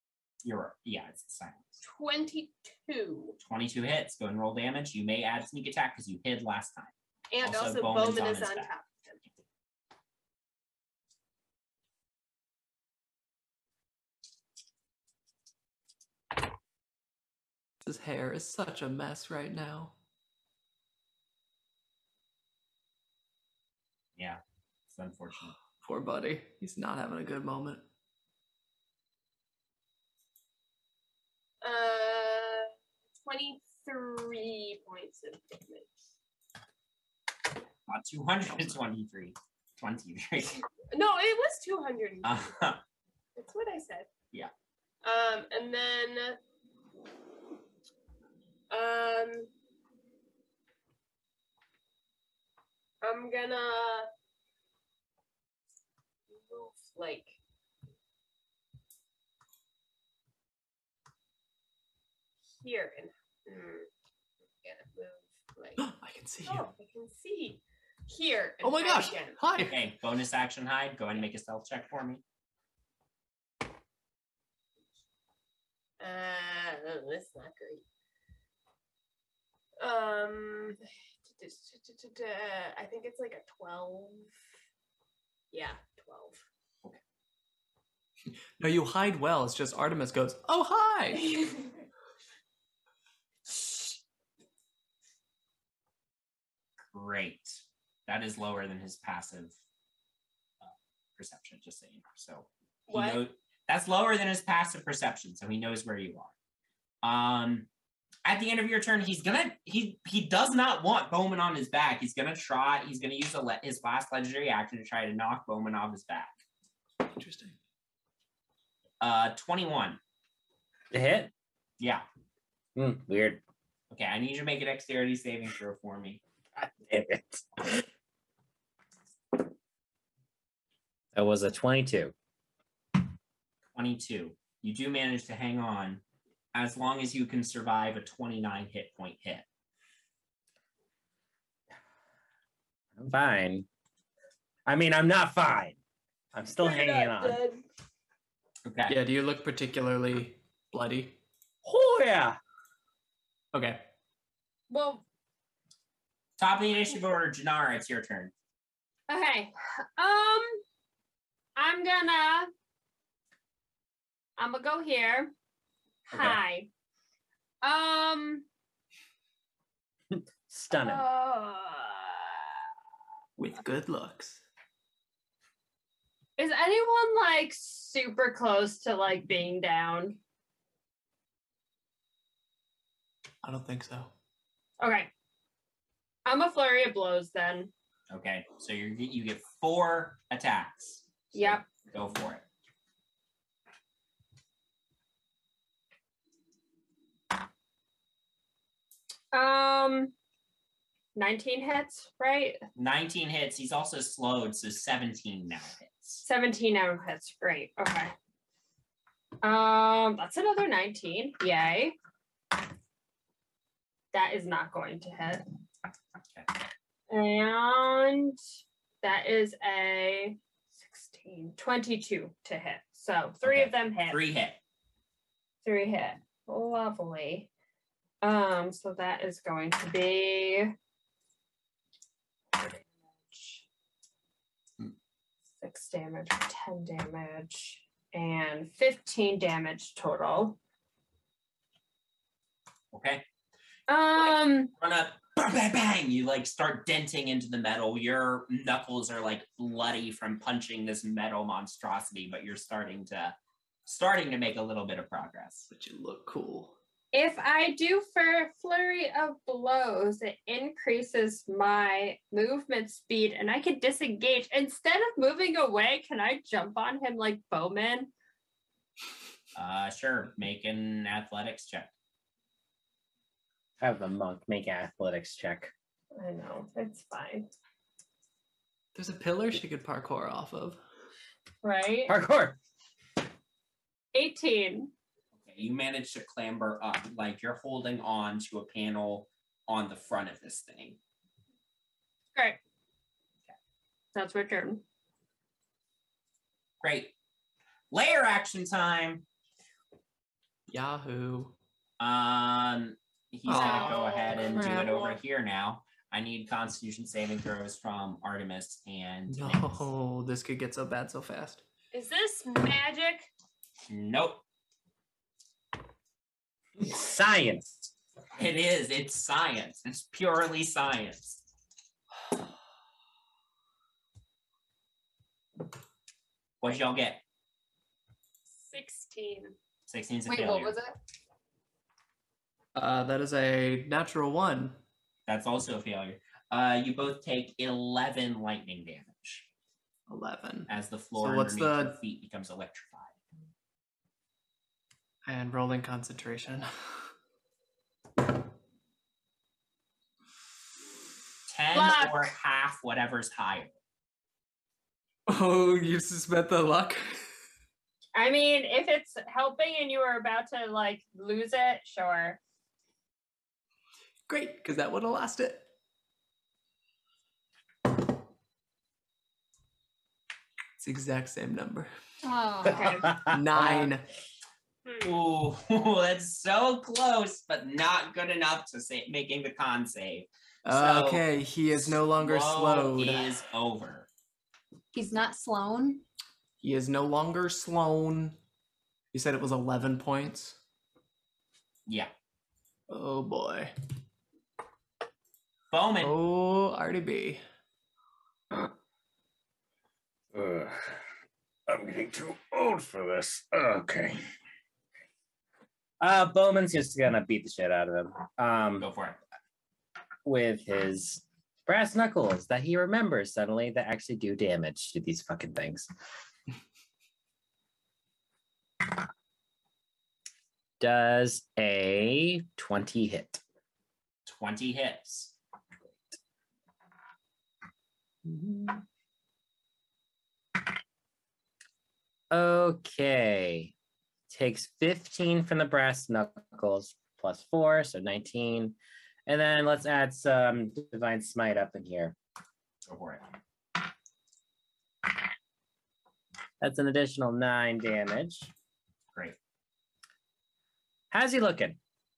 You're up. yeah. It's silence. Twenty-two. Twenty-two hits. Go and roll damage. You may add sneak attack because you hid last time. And Also, also, Bowman's Bowman on is his on back. top. His hair is such a mess right now. Yeah, it's unfortunate. Poor buddy. He's not having a good moment. Uh, 23 points of damage. Not 223. 23. No, it was 200. Uh, That's what I said. Yeah. Um, and then, um, I'm gonna move like here and mm, I'm gonna move like I can see you. oh, I can see here. Oh and my hide gosh! again. Hi. Okay, bonus action hide. Go ahead and make a stealth check for me. Uh, that's not great. Um, I think it's like a twelve. Yeah, twelve. No, you hide well. It's just Artemis goes, "Oh hi." Great. That is lower than his passive uh, perception, just saying. So he What? knows- that's lower than his passive perception, so he knows where you are. Um at the end of your turn, he's gonna he he does not want Bowman on his back. He's gonna try, he's gonna use a le- his last legendary action to try to knock Bowman off his back. Interesting. Uh 21. A hit? Yeah. Hmm, weird. Okay, I need you to make a dexterity saving throw for me. God damn it. That was a 22. 22. You do manage to hang on as long as you can survive a 29 hit point hit. I'm fine. I mean, I'm not fine. I'm still hanging on. Okay. Yeah. Do you look particularly bloody? Oh, yeah. Okay. Well, Top of the initiative order, Janara, it's your turn. Okay. Um I'm gonna I'm gonna go here. Okay. Hi. Um Stunning. uh, With good looks. is anyone like super close to like being down? I don't think so. Okay. I'm a flurry of blows then. Okay. So you you get four attacks. So Yep. Go for it. Um 19 hits, right? 19 hits. He's also slowed, so 17 now hits. 17 out of hits. Great. Okay. Um, that's another 19. Yay. That is not going to hit. And that is a 16, 22 to hit. So three Okay. of them hit. Three hit. Three hit. Lovely. Um, so that is going to be six damage, ten damage, and fifteen damage total. Okay. Um, Run up. Bang, bang, bang. You like start denting into the metal. Your knuckles are like bloody from punching this metal monstrosity, but you're starting to starting to make a little bit of progress. But you look cool. if I do for flurry of blows, it increases my movement speed, and I can disengage instead of moving away. Can I jump on him like Bowman? Uh sure. Make an athletics check. Have the monk make an athletics check. I know it's fine, There's a pillar she could parkour off of. right? Parkour. 18. Okay, you manage to clamber up, like you're holding on to a panel on the front of this thing. Great. That's my turn. Great. Layer action time. Yahoo. Um, he's gonna go Oh, ahead and do crap. it over here now. I need Constitution saving throws from Artemis and Nyx. No, this could get so bad so fast. is this magic? Nope. Science. It is. It's science. It's purely science. What y'all get? Sixteen. Sixteen's a Wait, failure. what was it? Uh, that is a natural one. That's also a failure. Uh, you both take eleven lightning damage. 11. as the floor what's underneath the- your feet becomes electrified. And rolling concentration. Ten Fuck. or half, whatever's higher. oh, you suspend the luck? I mean, if it's helping and you were about to like lose it, sure. Great, because that would have lost it. It's the exact same number. Oh, okay. Hmm. Nine. Ooh, that's so close, but not good enough to say making the con save. So, okay, he is no longer slow slowed. is over. He's not Sloan. He is no longer Sloan. You said it was 11 points? Yeah. Oh boy. Bowman. Oh, RDB. Ugh. I'm getting too old for this. Okay. Uh, Bowman's just gonna beat the shit out of him. Um, Go for it. with his brass knuckles that he remembers suddenly that actually do damage to these fucking things. Does a 20 hit. 20 hits. Okay. Takes 15 from the brass knuckles plus four, so 19. And then let's add some divine smite up in here. Go for it. That's an additional nine damage. Great. How's he looking?